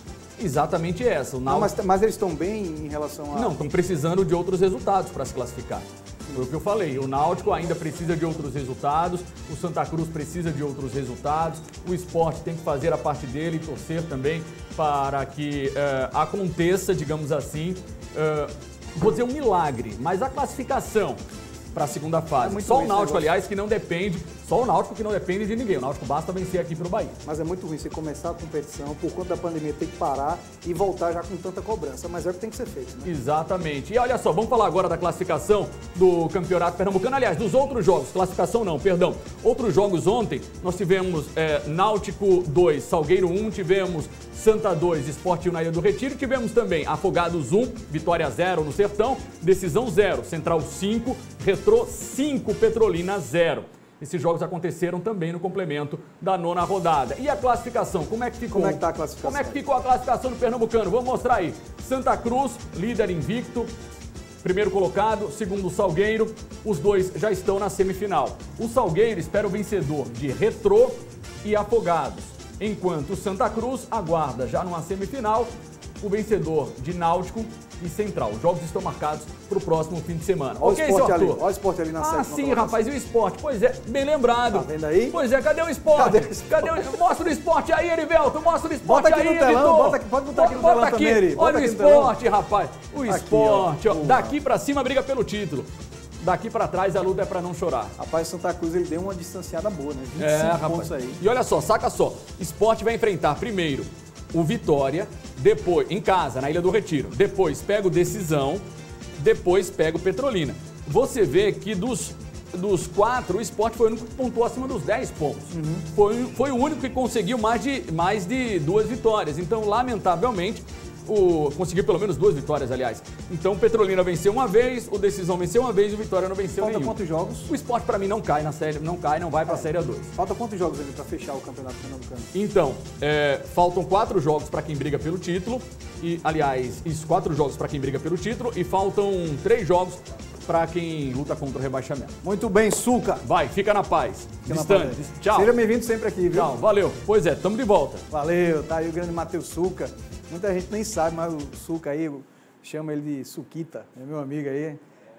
Exatamente essa. O Náutico... mas, mas eles estão bem em relação a... Não, estão precisando de outros resultados para se classificar. Foi o que eu falei. O Náutico ainda precisa de outros resultados, o Santa Cruz precisa de outros resultados, o esporte tem que fazer a parte dele e torcer também para que eh, aconteça, digamos assim, eh, vou dizer um milagre, mas a classificação para a segunda fase. É só o Náutico, aliás, que não depende, só o Náutico que não depende de ninguém. O Náutico basta vencer aqui para o Bahia. Mas é muito ruim você começar a competição, por conta da pandemia, ter que parar e voltar já com tanta cobrança. Mas é o que tem que ser feito, né? Exatamente. E olha só, vamos falar agora da classificação do Campeonato Pernambucano. Aliás, dos outros jogos. Classificação não, perdão. Outros jogos ontem, nós tivemos é, Náutico 2, Salgueiro 1, tivemos Santa 2, Esporte 1 na Ilha do Retiro. Tivemos também Afogados 1, Vitória 0 no Sertão, Decisão 0, Central 5, Retrô 5, Petrolina 0. Esses jogos aconteceram também no complemento da nona rodada. E a classificação, como é que ficou? Como é que tá a classificação? Como é que ficou a classificação do Pernambucano? Vamos mostrar aí. Santa Cruz, líder invicto. Primeiro colocado, segundo o Salgueiro, os dois já estão na semifinal. O Salgueiro espera o vencedor de Retrô e Afogados, enquanto o Santa Cruz aguarda já numa semifinal o vencedor de Náutico e Central. Os jogos estão marcados para o próximo fim de semana. Olha ok, o esporte ali, olha o esporte ali na Ah, sim, colocação. rapaz, e o esporte? Pois é, bem lembrado. Tá vendo aí? Pois é, cadê o esporte? Cadê o esporte? Cadê o... Mostra o esporte aí, Erivelto, mostra o esporte Bota aqui aí, no telão, editor. bota pode botar aqui no Bota telão aqui. também, Olha o esporte, rapaz. O Aqui, esporte, ó. ó. Daqui pra cima briga pelo título. Daqui pra trás a luta é pra não chorar. Rapaz, o Santa Cruz ele deu uma distanciada boa, né? 25 É, pontos rapaz. aí. E olha só, saca só. Esporte vai enfrentar primeiro o Vitória, depois, em casa, na Ilha do Retiro. Depois pega o Decisão, depois pega o Petrolina. Você vê que dos, dos quatro, o esporte foi o único que pontuou acima dos 10 pontos. Foi, foi o único que conseguiu mais de, mais de duas vitórias. Então, lamentavelmente, o, conseguiu pelo menos duas vitórias, aliás. Então, o Petrolina venceu uma vez, o Decisão venceu uma vez e o Vitória não venceu Falta nenhum. quantos jogos? O esporte, pra mim, não cai na série, não cai, não vai pra Série A2. Falta quantos jogos ainda pra fechar o Campeonato Pernambucano? Então, é, faltam quatro jogos para quem briga pelo título. E, aliás, isso, quatro jogos para quem briga pelo título. E faltam três jogos para quem luta contra o rebaixamento. Muito bem, Suca. Vai, fica na paz. Fica na Distante. paz. Tchau. Seja bem-vindo sempre aqui, viu? Tchau, valeu. Pois é, tamo de volta. Valeu, tá aí o grande Matheus Suca. Muita gente nem sabe, mas o Suca aí, chama ele de Suquita, é meu amigo aí.